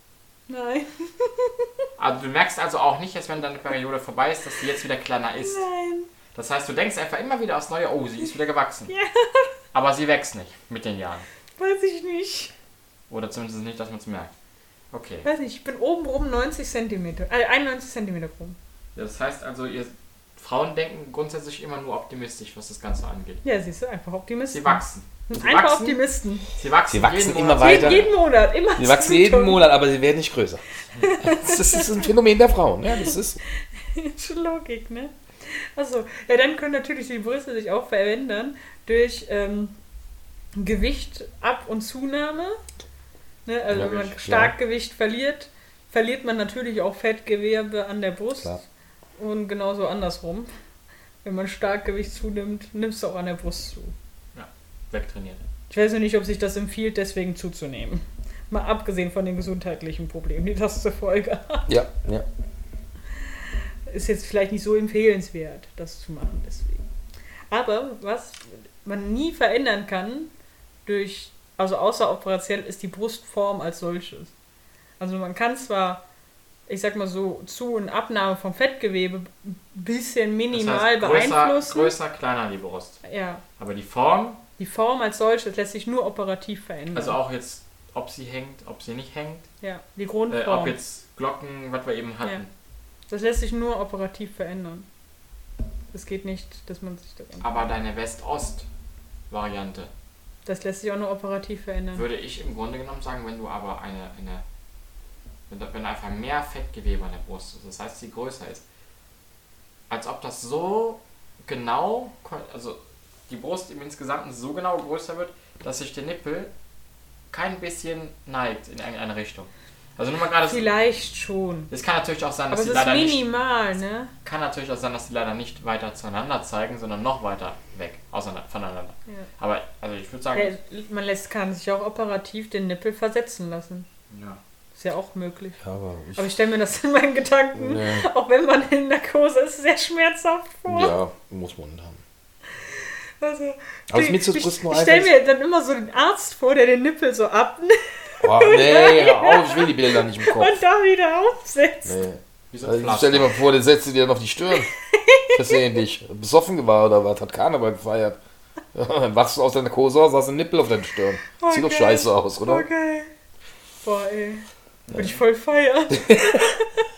Nein. Also du merkst also auch nicht, als wenn deine Periode vorbei ist, dass sie jetzt wieder kleiner ist. Nein. Das heißt, du denkst einfach immer wieder aufs Neue, oh, sie ist wieder gewachsen. Ja. Aber sie wächst nicht mit den Jahren. Weiß ich nicht. Oder zumindest nicht, dass man es merkt. Okay. Weiß nicht, ich bin oben rum 90 cm. Äh, 91 cm rum. Das heißt also, ihr Frauen denken grundsätzlich immer nur optimistisch, was das Ganze angeht. Ja, siehst du, einfach Optimisten. Sie wachsen. Sie einfach wachsen, Optimisten. sie wachsen, Sie wachsen jeden immer Monat. Jeden, weiter. jeden Monat, immer. Sie wachsen jeden Monat, aber sie werden nicht größer. Das ist, das ist ein Phänomen der Frauen. Ja, das ist, Schon Logik, ne? Achso, ja, dann können natürlich die Brüste sich auch verändern durch ähm, Gewicht, Ab- und Zunahme. Ne? Also, wenn man Logisch, stark Gewicht verliert, verliert man natürlich auch Fettgewebe an der Brust. Klar. Und genauso andersrum. Wenn man stark Gewicht zunimmt, nimmst du auch an der Brust zu. Wegtrainiert. Ich weiß noch nicht, ob sich das empfiehlt, deswegen zuzunehmen. Mal abgesehen von den gesundheitlichen Problemen, die das zur Folge hat. ja, ja. ist jetzt vielleicht nicht so empfehlenswert, das zu machen, deswegen. Aber was man nie verändern kann, durch, also außer operationell, ist die Brustform als solches. Also man kann zwar, ich sag mal so, Zu- und Abnahme vom Fettgewebe ein bisschen Das minimal heißt, größer, beeinflussen. größer, kleiner die Brust. Ja, Aber die Form, die Form als solches lässt sich nur operativ verändern. also auch jetzt, ob sie hängt, ob sie nicht hängt, ja, die äh, Grundform. ob jetzt Glocken, was wir eben hatten. das lässt sich nur operativ verändern. Es geht nicht, dass man sich das ändert. Aber deine West-Ost-Variante Das lässt sich auch nur operativ verändern. würde ich im Grunde genommen sagen, wenn du aber eine, eine wenn, da- wenn einfach mehr Fettgewebe an der Brust ist, das heißt, sie größer ist, als ob das so genau, kon- also die Brust im Insgesamten so genau größer wird, dass sich der Nippel kein bisschen neigt in irgendeine Richtung. Also nur mal gerade, das- Vielleicht schon. es kann natürlich auch sein, Aber dass es die ist leider nicht, minimal, ne? kann natürlich auch sein, dass die leider nicht weiter zueinander zeigen, sondern noch weiter weg auseinander, voneinander. Ja. Aber also ich würde sagen, Ja, Man lässt, kann sich auch operativ den Nippel versetzen lassen. ja. Ist ja auch möglich. Aber Aber ich stelle mir das in meinen Gedanken, Nee. auch wenn man in Narkose ist, sehr schmerzhaft vor. ja, muss man haben. Also, Aber es die- mir zu ich Brust nur ich einfach stelle mir dann immer so den Arzt vor, der den Nippel so abnimmt Oh, nee, hör auf, ich will die Bilder nicht im Kopf. und da wieder aufsetzt. Nee. wie so ein Also, Pflaster. stell dir mal vor, der setzt dir dann auf die Stirn. Versehentlich. Besoffen war oder was? Hat Karneval gefeiert. Ja, Dann wachst du aus der Narkose aus, hast einen Nippel auf deiner Stirn. Sieht doch Okay. scheiße aus, oder? Okay. Boah, ey. Würde ich voll feiern.